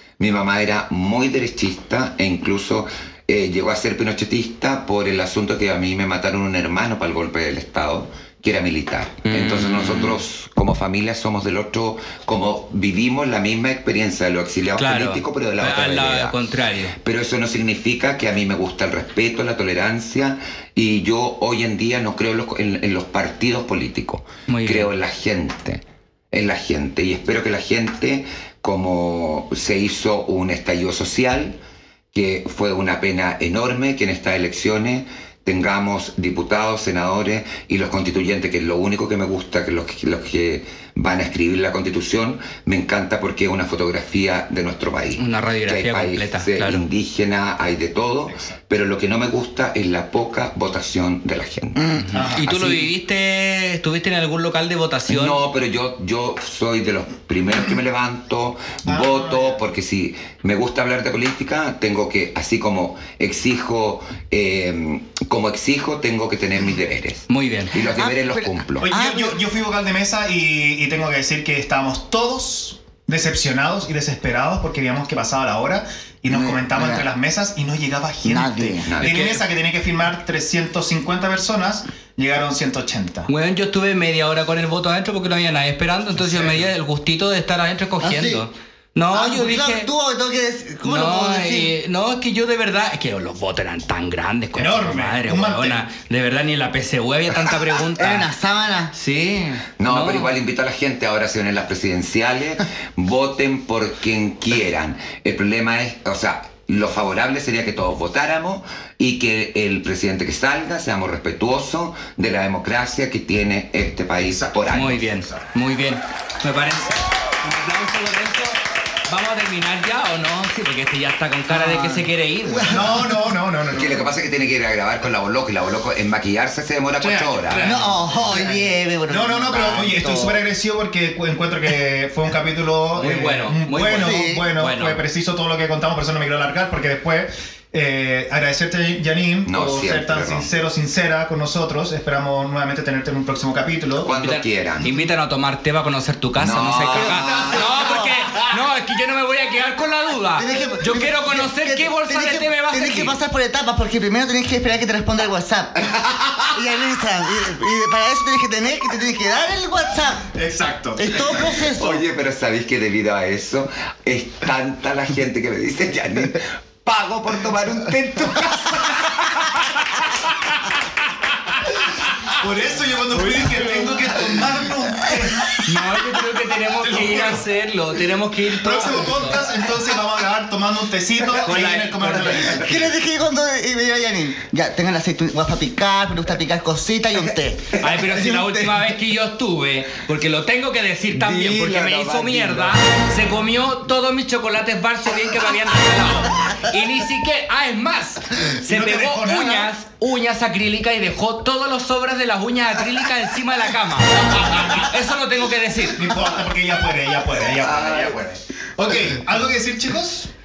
Mi mamá era muy derechista e incluso eh, llegó a ser pinochetista por el asunto que a mí me mataron un hermano para el golpe del Estado, que era militar. Mm. Entonces nosotros como familia somos del otro, como vivimos la misma experiencia de los exiliados Claro, políticos, pero de la otra al lado vereda. contrario. Pero eso no significa que a mí me gusta el respeto, la tolerancia y yo hoy en día no creo en los, en- en los partidos políticos, Muy bien. creo en la gente, en la gente y espero que la gente, como se hizo un estallido social, que fue una pena enorme que en estas elecciones tengamos diputados, senadores y los constituyentes, que es lo único que me gusta, que los, que- los que van a escribir la constitución, me encanta porque es una fotografía de nuestro país. Una radiografía Que hay completa, países claro. indígena, hay de todo, pero lo que no me gusta es la poca votación de la gente. Mm. ¿Y tú lo Ah, Así- viviste? ¿Estuviste en algún local de votación? No, pero yo, yo soy de los primeros que me levanto, voto, porque si me gusta hablar de política, tengo que, así como exijo, eh, como exijo, tengo que tener mis deberes. Muy bien. Y los deberes los pero- cumplo. Oye, Ah, yo, yo- yo fui vocal de mesa y, y tengo que decir que estábamos todos decepcionados y desesperados porque veíamos que pasaba la hora y nos No, comentamos nada. entre las mesas y no llegaba gente. Nadie. Nadie. En mesa que tenía que firmar 350 personas, llegaron 180. Bueno, yo estuve media hora con el voto adentro porque no había nadie esperando, entonces yo me di el gustito de estar adentro escogiendo. ¿Ah, sí? No, Ah, yo porque dije... claro, tú, tengo que decir- ¿Cómo lo puedo no, decir? eh, no, es que yo de verdad, es que los votos eran tan grandes, con Enorme, madre, un weona. mantel. De verdad, ni en la PCU había tanta pregunta. Era una sábana. Sí. No, pero igual invito a la gente, ahora se vienen las presidenciales, voten por quien quieran. El problema es, o sea, lo favorable sería que todos votáramos y que el presidente que salga seamos respetuosos de la democracia que tiene este país por años. Muy bien, muy bien. Me parece. Un aplauso, Lorenzo. ¿Vamos a terminar ya o no? Sí, porque este ya está con cara de que se quiere ir. weón. No, no, no, no, no. Que lo que no. pasa es que tiene que ir a grabar con la Boloco y la Boloco en maquillarse se demora Claro, cuatro horas. claro. No, oye, bien, bueno, No, no, no, pero oye, estoy tanto. súper agresivo porque cu- encuentro que fue un capítulo eh, Muy bueno, muy bueno, bueno. Sí. bueno, Bueno. fue preciso todo lo que contamos, por eso no me quiero alargar porque después eh, agradecerte Janine No, por ser siempre, tan no. sincero, sincera con nosotros. Esperamos nuevamente tenerte en un próximo capítulo. Cuando quieran. Invítanos a tomar té para conocer tu casa, no, No. sé cagar. No, porque. No, es que yo no me voy a quedar con la duda. Tenés que- yo tenés- quiero conocer tenés- qué bolsa tenés de que- té me va a Tenés que servir. pasar por etapas porque primero tenés que esperar que te responda el WhatsApp. y al Instagram. Y, y para eso tenés que tener que te tenés que dar el WhatsApp. Exacto. Es todo un proceso. Oye, pero ¿sabéis que debido a eso es tanta la gente que me dice, Janine, pago por tomar un té en tu casa"? Por eso yo cuando fui dije tengo que tomarlo. No, yo creo que tenemos Te lo que ir a juro. hacerlo. Tenemos que ir todos. Próximo podcast, entonces vamos a grabar tomando un tecito Con ahí la- en el comedor de la isla. ¿Qué les dije cuando y me iba Janine? Ya, tengan la aceituna, vas a picar, me gusta picar cositas y un té. Ay, pero si la última vez que yo estuve, porque lo tengo que decir también, Dilo, porque me no, hizo Martín, mierda, se comió todos mis chocolates Barso bien que me habían regalado. Y ni siquiera, ah, es más, se no te pegó dejó nada? uñas, uñas acrílicas y dejó todas las sobras de las uñas acrílicas encima de la cama. Eso lo tengo que decir. No importa porque ella puede, ella puede, ella puede, ella puede. Ok, ¿algo que decir chicos?